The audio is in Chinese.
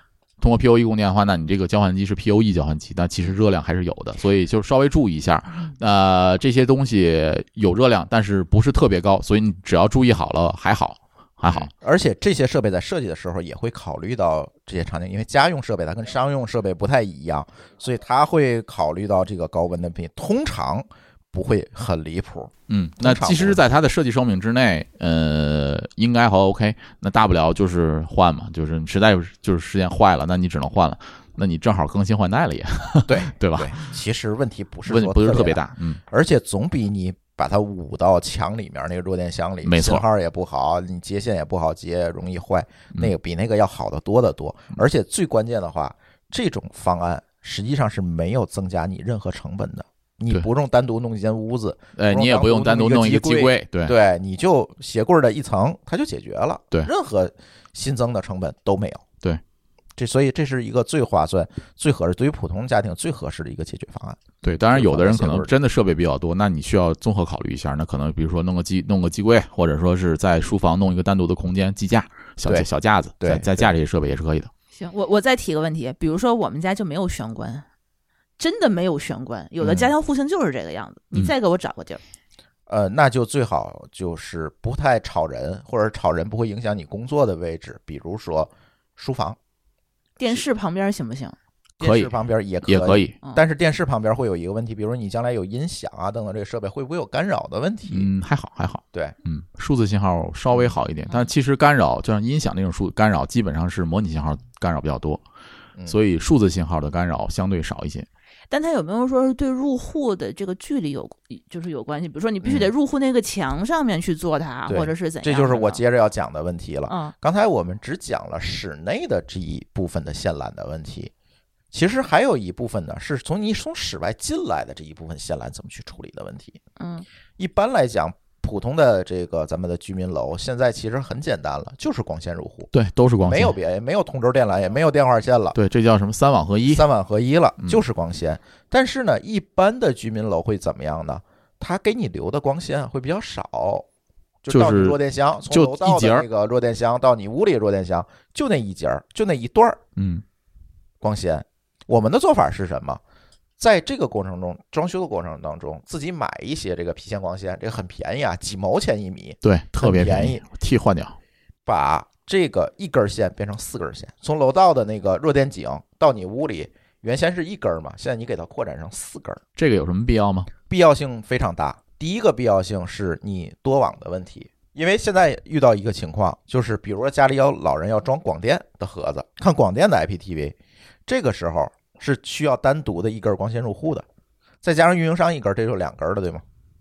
通过 POE 供电的话，那你这个交换机是 POE 交换机，那其实热量还是有的，所以就稍微注意一下。嗯呃，这些东西有热量，但是不是特别高，所以你只要注意好了，还好，还好嗯。。而且这些设备在设计的时候也会考虑到这些场景，因为家用设备它跟商用设备不太一样，所以它会考虑到这个高温的品，通常不会很离谱。嗯，那通常其实，不在它的设计寿命之内，呃，应该还 OK。那大不了就是换嘛，就是你实在是就是时间坏了，那你只能换了。那你正好更新换代了也，对 对吧？对，其实问题不是问说不是特特别大，大，嗯，而且总比你。把它捂到墙里面那个弱电箱里，没错信号也不好，你接线也不好接，容易坏。嗯那个比那个要好得多得多。而且最关键的话，这种方案实际上是没有增加你任何成本的，你对不用单独弄一间屋子，呃，不用你也不用单单独独弄弄一一个个机机柜，对，对，你就鞋柜儿的一层，它就解决了，哎对任何新增的成本都没有，对。这所以这是一个最划算、最合适，对于普通家庭最合适的一个解决方案。对，当然有的人可就是放在鞋柜能儿里真的设备比较多，那你需要综合考虑一下。那可能比如说弄个机弄个机柜，或者说是在书房弄一个单独的空间，机架、小对小架子，对再再架对这些设备也是可以的。行，我我再提个问题，比如说我们家就没有玄关，真的没有玄关，有的嗯家庭户型就是这个样子。你嗯再给我找个地儿，呃，那就最好就是不太吵人，或者吵人不会影响你工作的位置，比如说书房、电视旁边行不行？可以电视旁边也也可以，嗯但是电视旁边会有一个问题，比如你将来有音响啊等等这个设备，会不会有干扰的问题？嗯，还好还好。对，嗯，数字信号稍微好一点，但其实干扰，就像音响那种数干扰，基本上是模拟信号干扰比较多，嗯所以数字信号的干扰相对少一些。但它有没有说是对入户的这个距离有，就是有关系？比如说你必须得嗯入户那个墙上面去做它，对或者是怎样的这呢？就是我接着要讲的问题了。嗯刚才我们只讲了室内的这一部分的线缆的问题，其实还有一部分呢，是从你从室外进来的这一部分线缆怎么去处理的问题。嗯一般来讲，普通的这个咱们的居民楼现在其实很简单了，就是光纤入户，对，都是光纤，没有别没有通轴电缆，也没有电话线了。对，这叫什么三网合一？三网合一了，嗯就是光纤。但是呢，一般的居民楼会怎么样呢？它给你留的光纤啊会比较少，就到你是弱电箱，就从楼道一节的儿那个弱电箱到你屋里弱电箱，就那一节儿，就那一段儿嗯，光纤。我们的做法是什么？在这个过程中，装修的过程当中，自己买一些这个皮线光纤，这个很便宜啊，几毛钱一米，对，特别便便宜，替换掉。把这个一根线变成四根线，从楼道的那个弱电井到你屋里，原先是一根儿嘛，现在你给它扩展成四根儿。这个有什么必要吗？必要性非常大。第一个必要性是你多网的问题，因为现在遇到一个情况，就是比如说家里有老人要装广电的盒子，看广电的 IPTV，这个时候是需要单独的一根光纤入户的，再加上运营商一根，这就两根了，对吗？